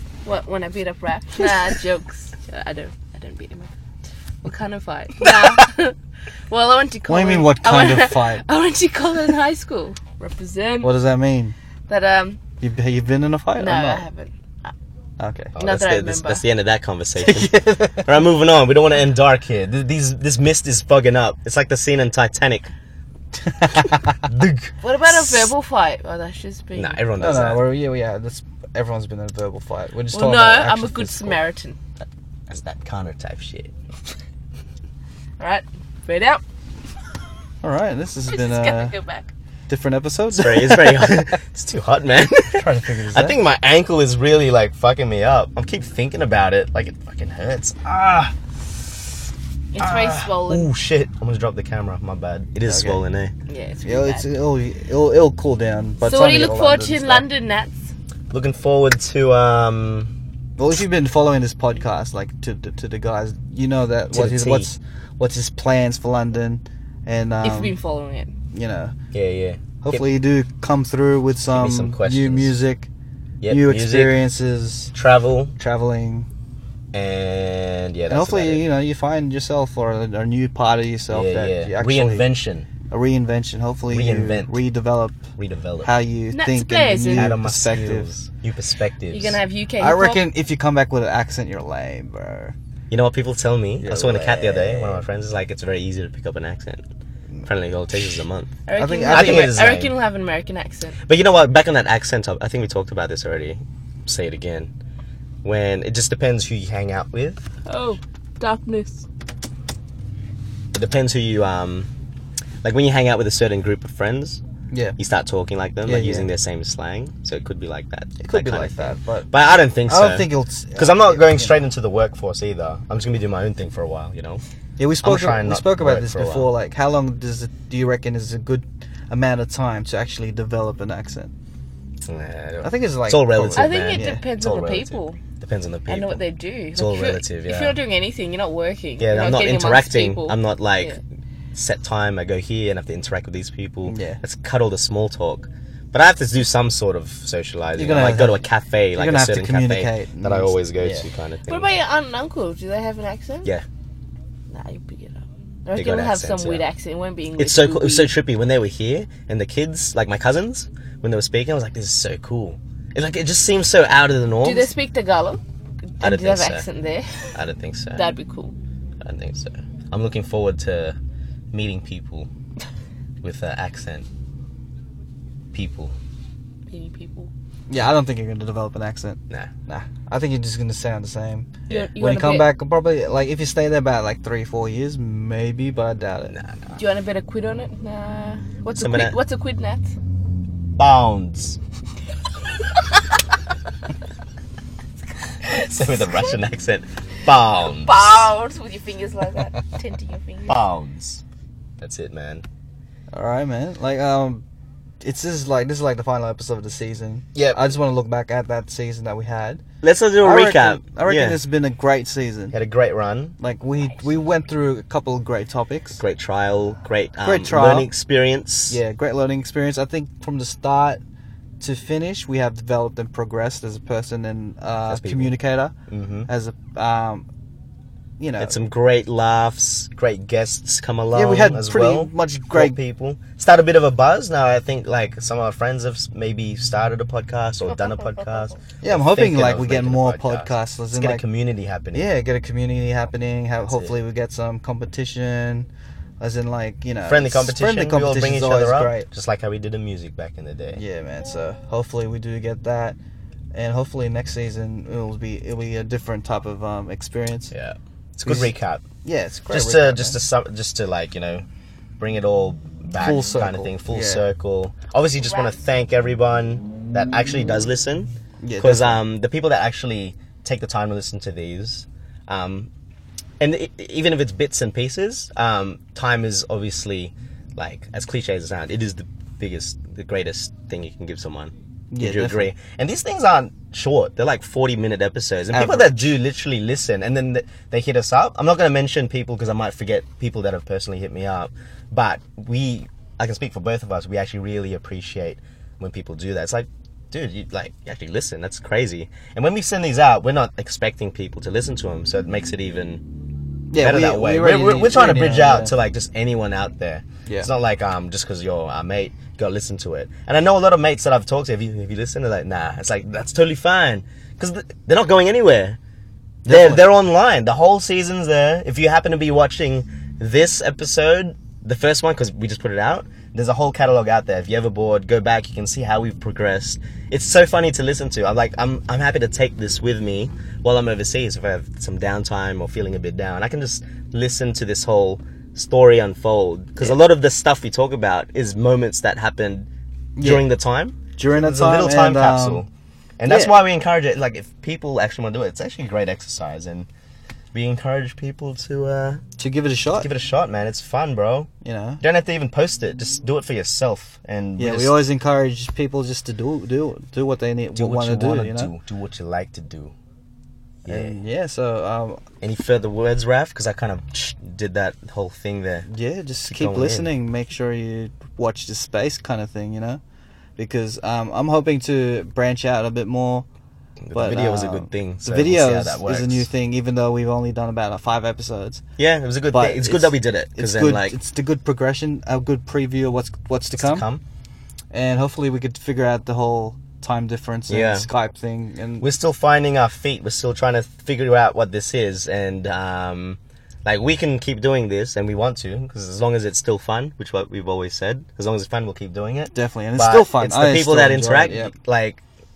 What, when I beat up rap? Nah, jokes. I don't. I don't beat him up. What kind of fight? Nah. well, I went to what college. do you mean? What I kind went- of fight? I went to college in high school. Represent. What does that mean? But um, You've you've been in a no, fight or I not? haven't. Okay. Oh, Not that's, that I the, that's, remember. that's the end of that conversation. All right, moving on. We don't want to end dark here. Th- These, this mist is bugging up. It's like the scene in Titanic. Dig. What about a verbal fight? Oh, that's just being. nah, everyone No, does no, that. we're, yeah, we- yeah. That's everyone's been in a verbal fight. We're just well, talking no, about I'm a actual good physical. Samaritan. That's that Connor type shit. All right, right out. All right, this has I been just a gotta go back. different episode. Sorry, it's very. it's too hot, man. trying to figure this I out. think my ankle is really like fucking me up. I keep thinking about it. Like it fucking hurts. Ah. It's very Ah. swollen. Oh shit! I almost dropped the camera. My bad. It is Okay. swollen, eh? Yeah, it's Yeah, really Mm. it's, bad. it'll, it'll it'll cool down. But So what do you look forward to in London, Nats? Looking forward to um. Well, if you've been following this podcast, like to to, to the guys, you know that To what the his T. what's what's his plans for London, and if you've um, been following it. you know, Yeah, yeah. hopefully you do come through with some, some new questions. music, Yep, new music, experiences, travel, traveling, and yeah. That's about and it. hopefully you know you find yourself or a, a new part of yourself yeah, that yeah. you actually reinvention, a reinvention. Hopefully Reinvent. you redevelop redevelop. how you That's think and amazing. new Out of my perspectives. skills, new perspectives. You're gonna have UK. I hip-hop? reckon if you come back with an accent, you're lame, bro. You know what people tell me? I Yeah, Mm. was talking to Kat the other day. One of my right. friends is like, it's very easy to pick up an accent. Apparently, it all takes us a month. I reckon, I think- reckon, I I think it is reckon like- we'll have an American accent. But you know what? Back on that accent topic, I think we talked about this already. Say it again. When it just depends who you hang out with. Oh, darkness. It depends who you um, like when you hang out with a certain group of friends, Yeah, you start talking like them, Yeah, like yeah. using their same slang. So it could be like that. it could be kind like of thing. that, but But I don't think so. I don't think it'll. because I'm not going straight into the workforce either. I'm just gonna be doing my own thing for a while. You know. Yeah, we spoke. trying We not spoke to about work this for a while. before. Like, how long does it? Do you reckon is a good amount of time to actually develop an accent? Nah, I don't- I think it's like It's all relative. I probably- think man. it Yeah. depends It's all on the relative. people depends on the people. and what they do. It's all relative, If yeah. you're not doing anything, you're not working. Yeah, you're I'm not getting amongst interacting. people. I'm not like Yeah. set time. I go here and have to interact with these people. Yeah. let's cut all the small talk. But I have to do some sort of socializing. You're gonna like go to a have- cafe, like gonna a have to certain cafe communicate that I and- always go yeah. to, kind of thing. What about your aunt and uncle? Do they have an accent? Yeah. Nah, you pick it up. I reckon got we'll have some accents, weird yeah. accent. It won't be English. it's so cool. it'll It was so be- trippy when they were here and the kids, like my cousins, when they were speaking. I was like, this is so cool. It, like it just seems so out of the norm. Do they speak I Tagalog? And don't do they have think so. an Um, accent there? I don't think so. That'd be cool. I don't think so. I'm looking forward to meeting people with an accent. People. Meeting people. Yeah, I don't think you're gonna develop an accent. Nah. Nah, I think you're just gonna sound the same. Yeah. You when want you a come bit- back, probably like if you stay there about like three, four years, maybe, but I doubt it. Nah, nah. Do you want a bit of quid on it? Nah. What's a Some of quid? that. What's a quid net? Bounds. Say with a Russian accent. Bounds. Bounce with your fingers like that, tinting your fingers. Bounds. That's it, man. All right, man. Like um, it's this is like this is like the final episode of the season. Yep. I just want to look back at that season that we had. Let's do a I recap. reckon, I reckon yeah. it's been a great season. had a great run, Like we we went through a couple of great topics. great trial, great, um, Great trial. learning experience. Yeah, great learning experience. I think from the start to finish, we have developed and progressed as a person and uh, As people. communicator, Mm-hmm. as a um, you know, Had some great laughs, great guests come along yeah, we had as pretty well. much Great great people. Start a bit of a buzz now. I think like some of our friends have s- maybe started a podcast or done a podcast. Yeah, I'm We're hoping thinking like of we get making a more podcast. podcasts. Let's Let's in, get a like, community happening. yeah, get a community happening. Have That's hopefully we get some competition, as in like you know friendly s- competition. Uh, Friendly we all bring competition's each other up, always just like how we did in music back in the day. great. Yeah, man. So hopefully we do get that, and hopefully next season it'll be it'll be a different type of um experience. Yeah, Yeah. it's a good We- recap. it's a great. Just recap, to just man. to sum, just to like you know, bring it all back, Full kind circle. of thing, full Yeah. circle. Obviously, just want to thank everyone that actually does listen, yeah, because definitely. um, the people that actually take the time to listen to these, um, and i even if it's bits and pieces, um, time is obviously like as cliche as it sounds, it is the biggest, the greatest thing you can give someone. Yeah, Would you definitely. agree? And these things aren't short; they're like forty-minute episodes. And people that do literally listen, and then th- they hit us up. I'm not going to mention people because I might forget people that have personally hit me up. But we, I can speak for both of us. We actually really appreciate when people do that. It's like, dude, you like you actually listen. That's crazy. And when we send these out, we're not expecting people to listen to them, so it makes it even yeah, better we- that way. we We're, already we're, need- we're trying to we already bridge know, out yeah. to like just anyone out there. Yeah. It's not like um just because you're our mate, you gotta listen to it. And I know a lot of mates that I've talked to. Have you, have you listened? They're like, nah. It's like that's totally fine because th- they're not going anywhere. They're Definitely. they're online. The whole season's there. If you happen to be watching this episode, the first one, because we just put it out. There's a whole catalog out there. If you're ever bored, go back. You can see how we've progressed. It's so funny to listen to. I'm like, I'm, I'm happy to take this with me while I'm overseas. If I have some downtime or feeling a bit down, I can just listen to this whole story unfold. Because a lot of the stuff we talk about is moments that happened during the time. during that It's a time, little time and, um, capsule. and that's yeah. why we encourage it. Like, if people actually want to do it, it's actually a great exercise. And we encourage people to uh, to give it a shot. give it a shot, man. It's fun, bro. you know. You don't have to even post it. Just do it for yourself. And Yeah, just we always encourage people just to do do do what they need do what want you to want do. to You do, know. do. what you like to do. Yeah. And yeah, so um, Any further words, Raf? Because I kind of did that whole thing there. yeah, just Keep keep going in. listening. Make sure you watch the space kind of thing, you know, because um, I'm hoping to branch out a bit more. But, the video was a um, good thing. So the we'll see how videos that is a works. new thing, even though we've only done about uh, five episodes. Yeah, it was a good But thing. It's, it's- good that we did it. It's Because then, good. like, it's the good progression, a good preview of what's what's to, it's come, and hopefully we could figure out the whole time difference and Yeah. Skype thing. And We're still finding our feet. We're still trying to figure out what this is. And, um, like, we can keep doing this, and we want to, because as long as it's still fun, which what we've always said, as long as it's fun, we'll keep doing it. definitely, and it's But still fun. It's the I people still that enjoy it, interact. yep. Like